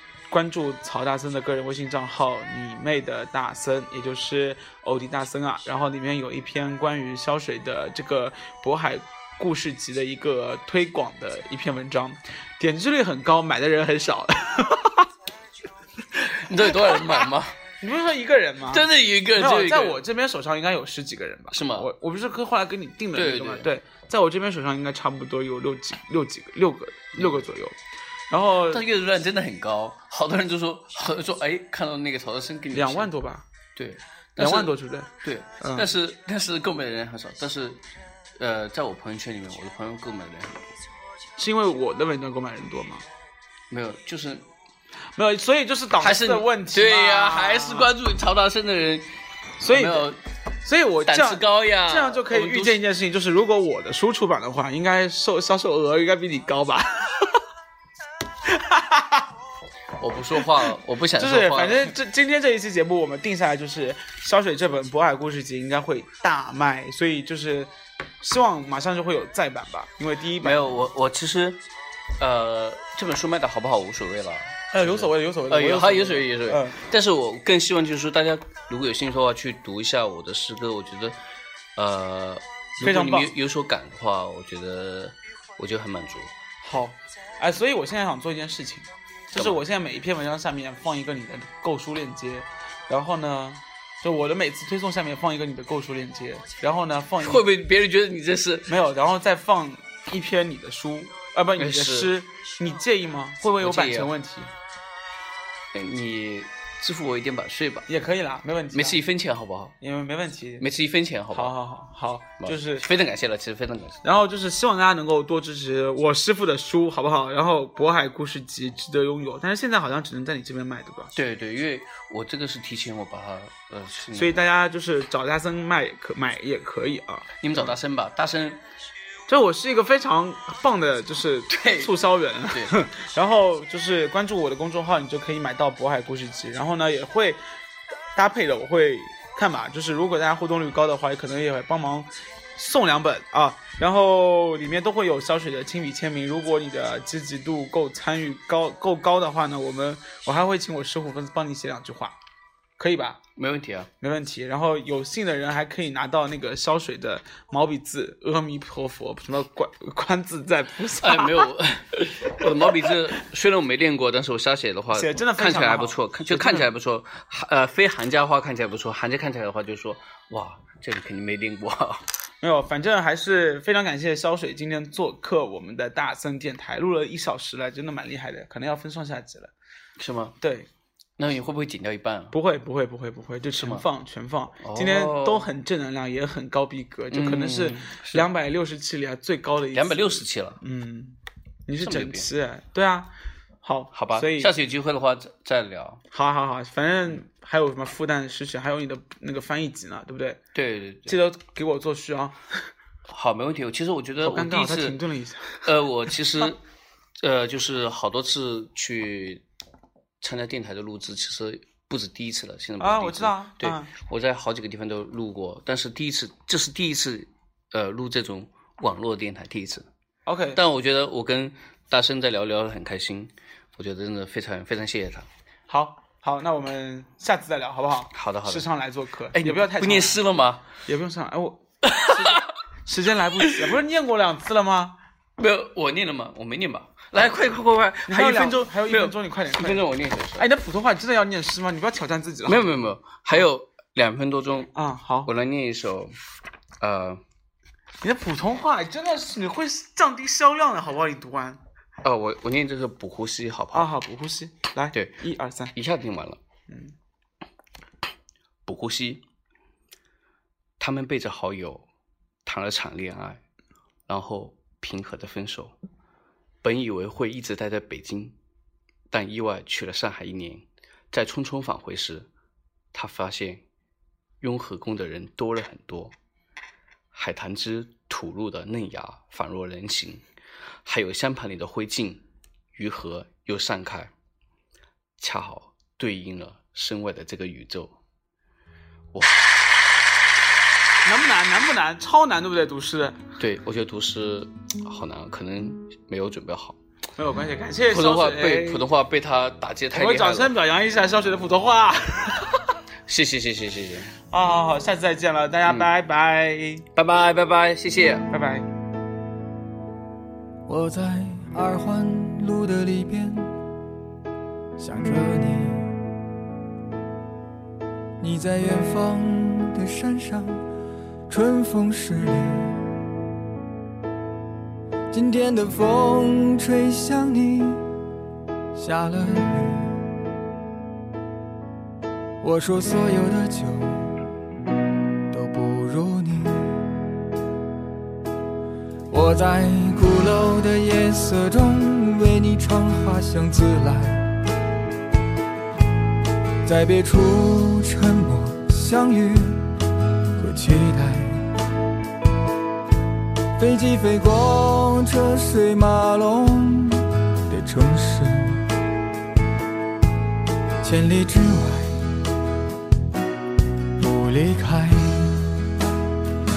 关注曹大森的个人微信账号“你妹的大森”，也就是欧迪大森啊。然后里面有一篇关于萧水的这个渤海故事集的一个推广的一篇文章，点击率很高，买的人很少。 你知道有多少人买吗？你不是说一个人吗？真的有一 个人没就有，一个在人，我这边手上应该有十几个人吧？是吗我我不是跟后来跟你定了一个嘛？对对，在我这边手上应该差不多有六几六几个六个六个左右。然后但阅读量真的很高，好多人就说，好多人说，哎，看到那个曹德生给你两万钱，多吧，对，但两是万多，对不对？对，嗯但是但是购买的人很少，但是，呃，在我朋友圈里面，我的朋友购买的人很多是因为我的文章购买人多吗？没有，就是没有，所以就是档还是次的哦问题嘛。对呀、还是关注曹达生的人，所以有没有所以我这胆样子高呀，这样就可以预见一件事情，就是如果我的书出版的话，应该售销售额应该比你高吧？我不说话了，我 不 想就说是话了，反正这今天这一期节目我们定下来就是肖水这本《渤海故事集》应该会大卖，所以就是希望马上就会有再版吧，因为第一版没有我我其实，呃，这本书卖的好不好无所谓了。呃有所谓的有所谓的，呃，我有所还谓有的水有水，嗯但是我更希望就是说，大家如果有兴趣的话，去读一下我的诗歌，我觉得，呃，如非果常你们棒有有所感的话，我觉得 我就很满足。好，哎，所以我现在想做一件事情，就是我现在每一篇文章下面放一个你的购书链接，然后呢，就我的每次推送下面放一个你的购书链接，然后呢放一会个不会别人觉得你这是没有，然后再放一篇你的书，啊不你的是诗，你介意吗？会不会有我介版意啊权问题？呃你支付我一点版税吧？也可以啦，没问题，每次一，分钱好不好？因为没问题，每次一分钱好不好好？好好好，就是非常感谢了，其实非常感谢。然后就是希望大家能够多支持我师傅的书，好不好？然后《渤海故事集》值得拥有，但是现在好像只能在你这边买，对吧？对对，因为我这个是提前我把它呃，是那所以个大家就是找大森卖也可买也可以啊。你们找大生吧，大生这我是一个非常棒的，就是对促销员。 对然后就是关注我的公众号，你就可以买到《渤海故事集》，然后呢也会搭配的，我会看吧。就是如果大家互动率高的话，也可能也会帮忙送两本啊。然后里面都会有小水的亲笔签名。如果你的积极度够参与高够高的话呢，我们我还会请我师傅帮帮你写两句话，可以吧？没问题啊。没问题。然后有幸的人还可以拿到那个烧水的毛笔字呃“阿弥陀佛”，什么 观观自在菩萨。 哎，没有，我的毛笔字虽然我没练过，但是我瞎写的话，写得真的非常看起来还好不错，看写就得看真起的来不错。韩呃，非韩家话看起来不错，韩家看起来的话就说，哇，这个肯定没练过。 没有，反正还是非常感谢肖水今天做客我们的大森电台，录了一小时了，真的蛮厉害的，可能要分上下集了。是吗？对，那你会不会剪掉一半啊？不会，不会，不会，不会，就全放全放哦。今天都很正能量，也很高逼格，就可能是嗯是两百六十期里啊最高的一次。两百六十期了，嗯，你是这么牛整逼期哎，对啊，好，好吧所以，下次有机会的话再再聊。好好好，反正还有什么复旦诗选，还有你的那个翻译集呢，对不对？对对记对，得给我做序啊。好，没问题。其实我觉得好我尴第一尬，他停次，顿了一下。呃，我其实，呃，就是好多次去参加电台的录制，其实不止第一次了。现在不是啊第一我次知道啊对嗯，我在好几个地方都录过，但是第一次，这是第一次，呃，录这种网络电台，第一次。 OK，但我觉得我跟大生在聊聊得很开心，我觉得真的非常非常谢谢他。好好，那我们下次再聊，好不好？好的好的时常来做客，哎，也不要太不长啊了念诗了吗？也不用上。哎，我时间时间来不及了，不是念过两次了吗？没有，我念了吗？我没念吧？来，快快快快，你还有一两分钟，还有一没分钟，你快点，一快分点。钟我念一首诗。哎，你的普通话真的要念诗吗？你不要挑战自己了。没有没有没有，还有两分多钟，啊，好我，来念一首，呃，你的普通话真的是你会降低销量的，好不好？你读完哦，我我念这首《捕呼吸》，好不好？啊，好，不呼吸，来，对，一二三，嗯一下听完了。不呼吸。他们背着好友谈了场恋爱，然后平和的分手。本以为会一直待在北京，但意外去了上海一年。在匆匆返回时，他发现雍和宫的人多了很多。海棠枝吐露的嫩芽仿若人形，还有香盘里的灰烬，于河又散开，恰好对应了身外的这个宇宙。难不难？难不难？超难，对不对？读诗对我觉得读诗好难，啊可能没有准备好。没有关系，感谢普通话烧水被普通话被他打击太我们厉害掌了声。表扬一下烧水的普通话。谢谢谢谢谢谢，好好好，下次再见了，大家嗯拜拜，拜拜拜拜，谢谢。拜拜。我在二环路的里边想着你，你在远方的山上，春风十里。今天的风吹向你，下了雨。我说所有的酒都不如你。我在鼓楼的夜色中为你唱花香自来，在别处沉默相遇和期待。飞机飞过车水马龙的城市，千里之外不离开。